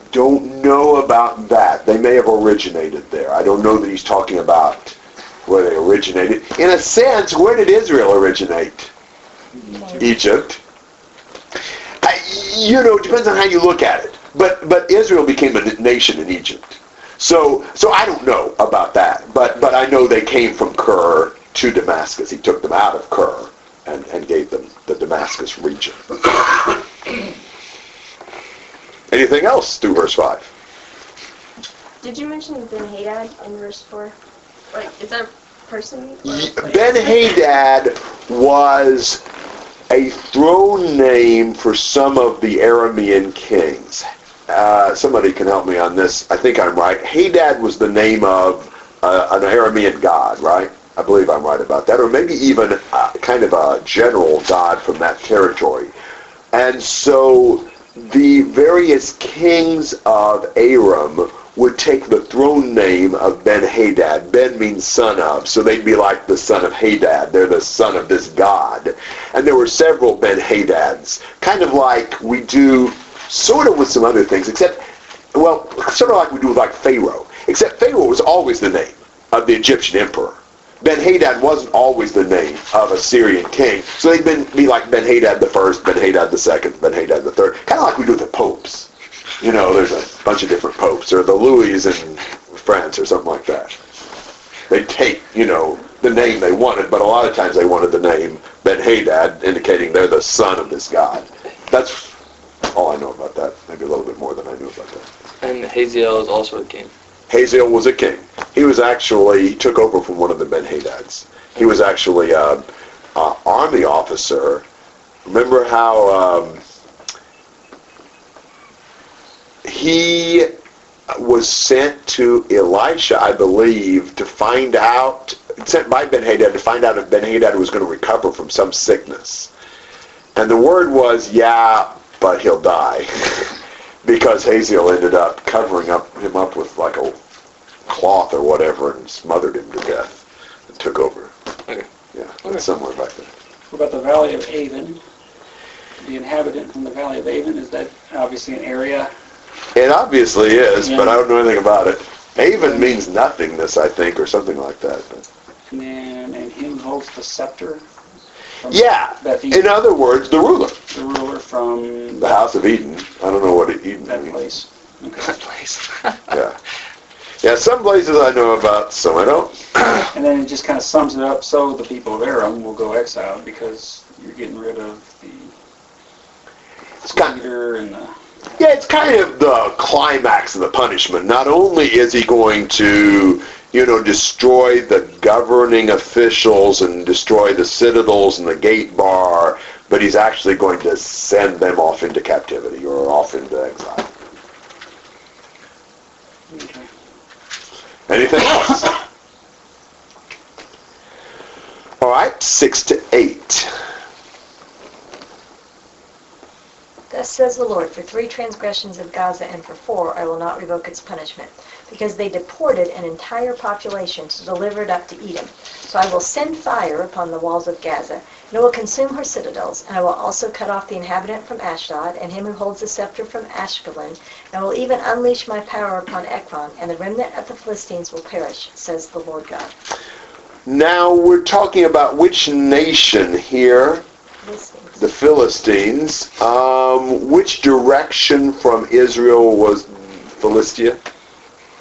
Don't know about that. They may have originated there. I don't know that he's talking about where they originated. In a sense, where did Israel originate? Egypt. I, you know, it depends on how you look at it. But but Israel became a nation in Egypt. So so I don't know about that. But but I know they came from Kir to Damascus. He took them out of Kir and, and gave them the Damascus region. Anything else through verse 5? Did you mention Ben Hadad in verse 4? Like, is that a person? or a place? Ben Hadad was a throne name for some of the Aramean kings. Uh, somebody can help me on this. I think I'm right. Hadad was the name of uh, an Aramean god, right? I believe I'm right about that. Or maybe even uh, kind of a general god from that territory. And so the various kings of Aram would take the throne name of Ben Hadad. Ben means son of, so they'd be like the son of Hadad. They're the son of this god. And there were several Ben Hadads, kind of like we do sort of with some other things, except, well, sort of like we do with like Pharaoh. Except Pharaoh was always the name of the Egyptian emperor. Ben Hadad wasn't always the name of a Syrian king. So they'd been, be like Ben Hadad the first, Ben Hadad the second, Ben Hadad the third. Kind of like we do with the popes. You know, there's a bunch of different popes, or the Louis in France, or something like that. They take, you know, the name they wanted, but a lot of times they wanted the name Ben Hadad, indicating they're the son of this god. That's all I know about that. Maybe a little bit more than I knew about that. And Hazael is also a king. Hazael was a king. He was actually, he took over from one of the Ben Hadads. He was actually an army officer. Remember how um, he was sent to Elisha, I believe, to find out, sent by Ben Hadad to find out if Ben Hadad was going to recover from some sickness. And the word was, yeah, but he'll die. because Hazael ended up covering up him up with like a cloth or whatever and smothered him to death and took over. Okay. Yeah, Okay. that's somewhere back there. What about the Valley of Aven? The inhabitant from the Valley of Aven, is that obviously an area? It obviously is, but I don't know anything about it. Aven means nothingness, I think, or something like that. But- And and him holds the scepter? Yeah, in other words, the ruler, the ruler from the house of Eden. I don't know what Eden that means. place. Okay. That place. Yeah. Yeah, some places I know about, some I don't. And then it just kind of sums it up, so the people of Aram um, will go exiled because you're getting rid of the It's kind leader and the, Yeah, it's kind of the climax of the punishment. Not only is he going to, you know, destroy the governing officials and destroy the citadels and the gate bar, but he's actually going to send them off into captivity or off into exile. okay. Anything else? All right, six to eight. Thus says the Lord, for three transgressions of Gaza and for four I will not revoke its punishment, because they deported an entire population to deliver it up to Edom. So I will send fire upon the walls of Gaza, and it will consume her citadels, and I will also cut off the inhabitant from Ashdod, and him who holds the scepter from Ashkelon, and I will even unleash my power upon Ekron, and the remnant of the Philistines will perish, says the Lord God. Now we're talking about which nation here? Philistines. the Philistines. Um, which direction from Israel was Philistia?